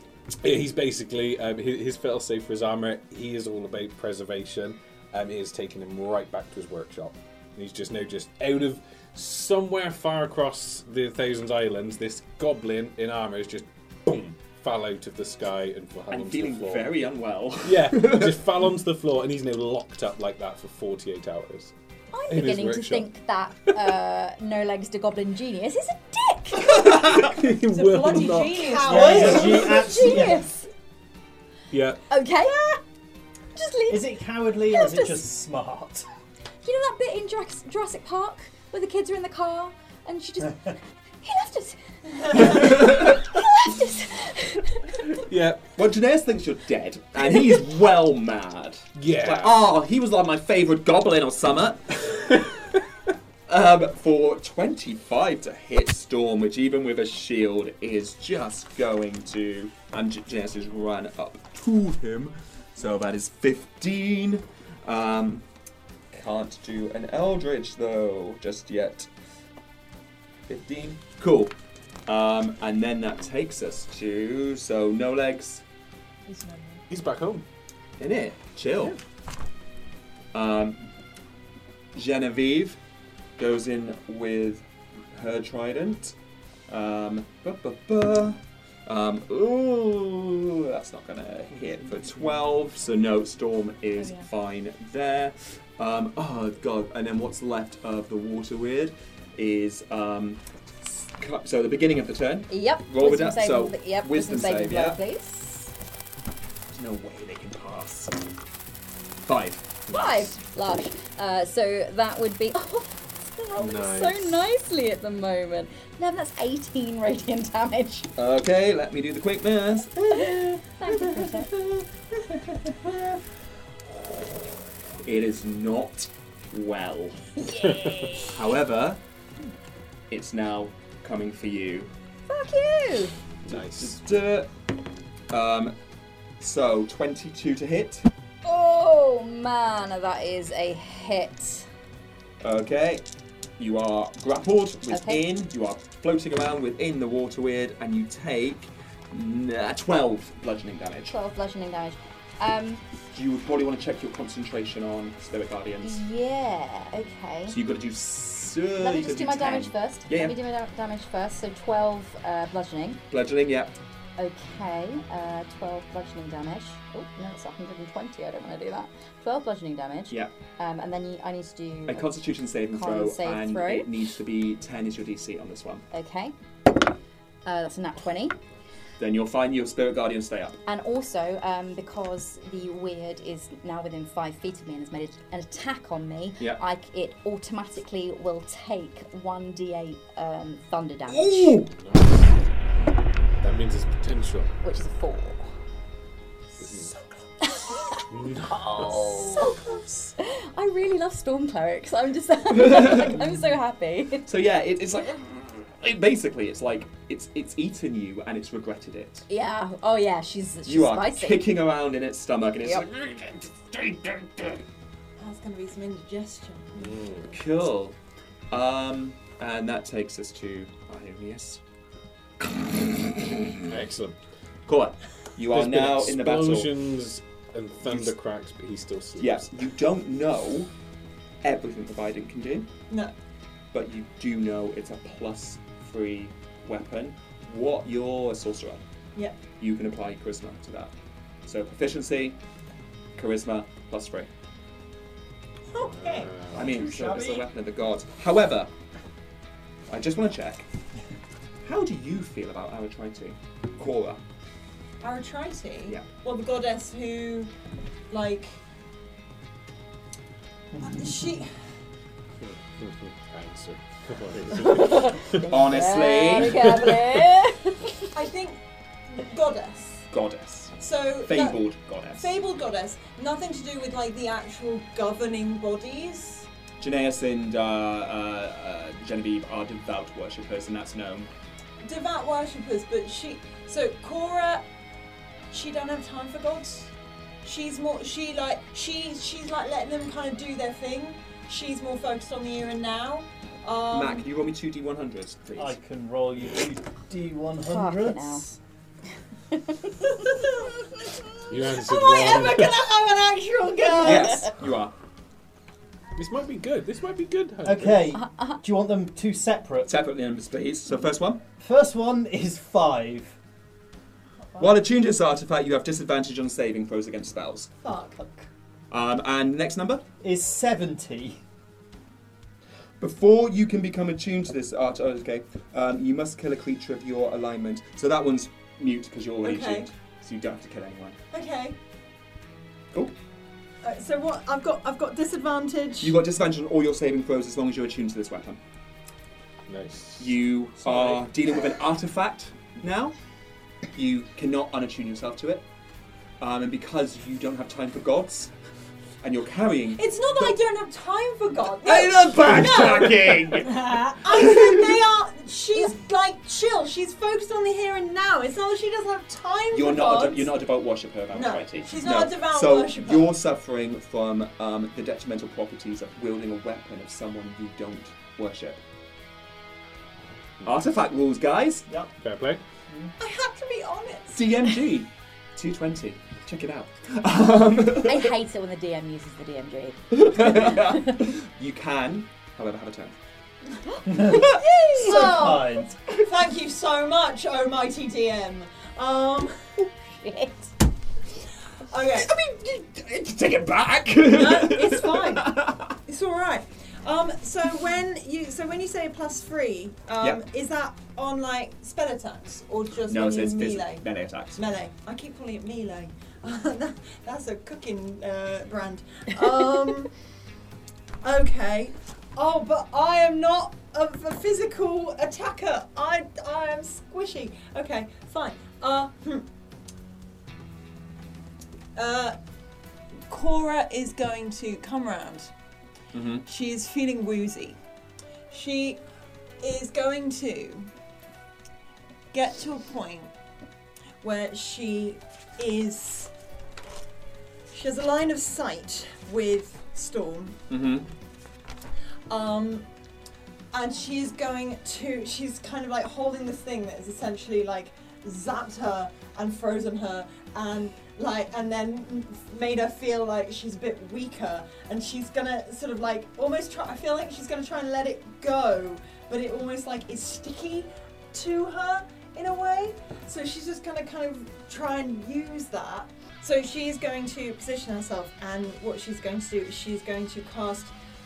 yeah, he's basically um, his, his failsafe for his armor. He is all about preservation. Um, it is taking him right back to his workshop. And he's just now just out of somewhere far across the Thousand Islands. This goblin in armor is just boom fell out of the sky and fell And onto feeling the floor. very unwell. yeah, just fell onto the floor and he's now locked up like that for 48 hours. I'm In his beginning to workshop. think that uh, No Legs to Goblin Genius is a dick. he It's a will bloody not. genius. Yeah, What? yeah, you absolutely- yeah. Genius. Yeah, Okay. Just leave. Is it cowardly Yeah, or is it's it just- just smart? You know that bit in Jurass- Jurassic Park where the kids are in the car and she just. he left us. he left us. yeah, Well, Janaeus thinks you're dead, and he's well mad. yeah. Like, oh, he was like my favourite goblin or summer. um, for 25 to hit Storm, which even with a shield is just going to. And J- Janice has run up to him. So that is 15. Um, can't do an Eldritch though, just yet. 15. Cool. Um, and then that takes us to. So, no legs He's not- He's back home. in it. Chill. Um, Genevieve goes in with her trident. Um, ba, ba, ba. Um, ooh, that's not gonna hit for 12, so no, Storm is Oh, yeah. fine there. Um, oh god, and then what's left of the Water Weird is, um, s- so the beginning of the turn, Yep. Roll with wisdom that, saving- so yep, wisdom wisdom saving save, blow, yeah. please. there's no way they can pass. Five. Five. Large. Uh, so that would be. Oh, it's rolling so Nice. nicely at the moment. No, that's 18 radiant damage. Okay, let me do the quick math. Thank you, Peter. It is not well. However, it's now coming for you. Fuck you. Nice. Um, so 22 to hit. Oh man, that is a hit. Okay. You are grappled within, Okay. you are floating around within the water weird, and you take nah, 12 bludgeoning damage. 12 bludgeoning damage. Um, You would probably want to check your concentration on Spirit Guardians. yeah, okay. So you've got to do. s- uh, Mm. Let me you've gotta just do my 10. damage first. Yeah, yeah. Let me do my da- damage first. So 12 uh, bludgeoning. Bludgeoning, yeah. Okay, uh, 12 bludgeoning damage. Oh, no, it's 120. I don't want to do that. 12 bludgeoning damage. Yeah. Um, and then you, I need to do. A constitution saving Con throw, save and throw. it needs to be 10 is your DC on this one. Okay. Uh, that's a nat 20. Then you'll find your spirit guardian stay up. And also, um, because the weird is now within five feet of me and has made an attack on me, Yeah. I c it automatically will take 1d8 um, thunder damage, That means his potential. which is a 4. So close. I really love storm clerics. I'm just like, I'm so happy. So yeah, it, it's like it- basically it's like it's it's eaten you and it's regretted it. Yeah. Oh yeah. She's, she's you are spicy. kicking around in its stomach and it's Yep. like That's going to be some indigestion. cool. Um, and that takes us to Ionius. Excellent. Cool. You are There's been now in the battle. Explosions and thunder cracks, but he still sleeps. Yes, you don't know everything the Biden can do, No. but you do know it's a plus three weapon. What you're a sorcerer. Yep. You can apply charisma to that. So proficiency, charisma, plus three. Okay. I mean, so it's a shabby. weapon of the gods. However, I just want to check. How do you feel about Aratrite? Quora. Aratrite. Yeah. Well, the goddess who, like, she. Mm-hmm. Answer. Very Honestly, carefully. I think goddess. goddess. So that- Fabled goddess. fabled goddess. Nothing to do with like the actual governing bodies. Janaeus and uh, uh, uh, Genevieve are devout worshippers, and that's known. devout worshippers, but she. So Cora, she don't have time for gods. She's more. She like she she's like letting them kind of do their thing. She's more focused on the here and now. Um, Mac, can you roll me two d100s, please? I can roll you two D100s. You answered Am I wrong. ever gonna have an actual girl? yes, you are. This might be good. This might be good. Hunter. Okay, do you want them two separate? Separate numbers, please. So first one. First one is five. While attuned to this artifact, you have disadvantage on saving throws against spells. Fuck. Um, and next number. Is 70. Before you can become attuned to this art, oh, okay, um, you must kill a creature of your alignment. So that one's mute because you're already Okay. attuned, so you don't have to kill anyone. Okay. Cool. Uh, so what? I've got I've got disadvantage. You got disadvantage on all your saving throws as long as you're attuned to this weapon. Nice. You Sorry. are dealing with an artifact now. You cannot unattune yourself to it, um, and because you don't have time for gods, and you're carrying. it's not that I don't have time for God. I love backtracking. I said they are. She's like chill. She's focused on the here and now. It's not that she doesn't have time you're for not. A, gods. de- you're not a devout worshipper of No, Aphrodite. she's not a devout so worshipper. you're suffering from um, the detrimental properties of wielding a weapon of someone you don't worship. Artifact rules, guys. Yep. Fair play. I have to be honest. DMG, two twenty. Check it out. Um, I hate it when the DM uses the DMG. you can, however, have a turn. So Oh. kind. Thank you so much, oh mighty DM. Um, Shit. okay, mean, take it back. no, it's fine. It's all right. Um, so when you so when you say plus three, um, Yep. is that on like spell attacks or just no, when it you says phys- melee? melee attacks. Melee. I keep calling it melee. That- That's a cooking uh, brand. Um, okay. Oh, but I am not a, a physical attacker. I I am squishy. Okay, fine. Uh, hmm. uh, Cora is going to come round. Mhm. She is feeling woozy. She is going to get to a point where she is. She has a line of sight with Storm, Mhm. um, and she is going to. She's kind of like holding this thing that has essentially like zapped her and frozen her, and like and then made her feel like she's a bit weaker. And she's gonna sort of like almost try. I feel like she's gonna try and let it go, but it almost like is sticky to her in a way. So she's just gonna kind of try and use that. So she's going to position herself, and what she's going to do is she's going to cast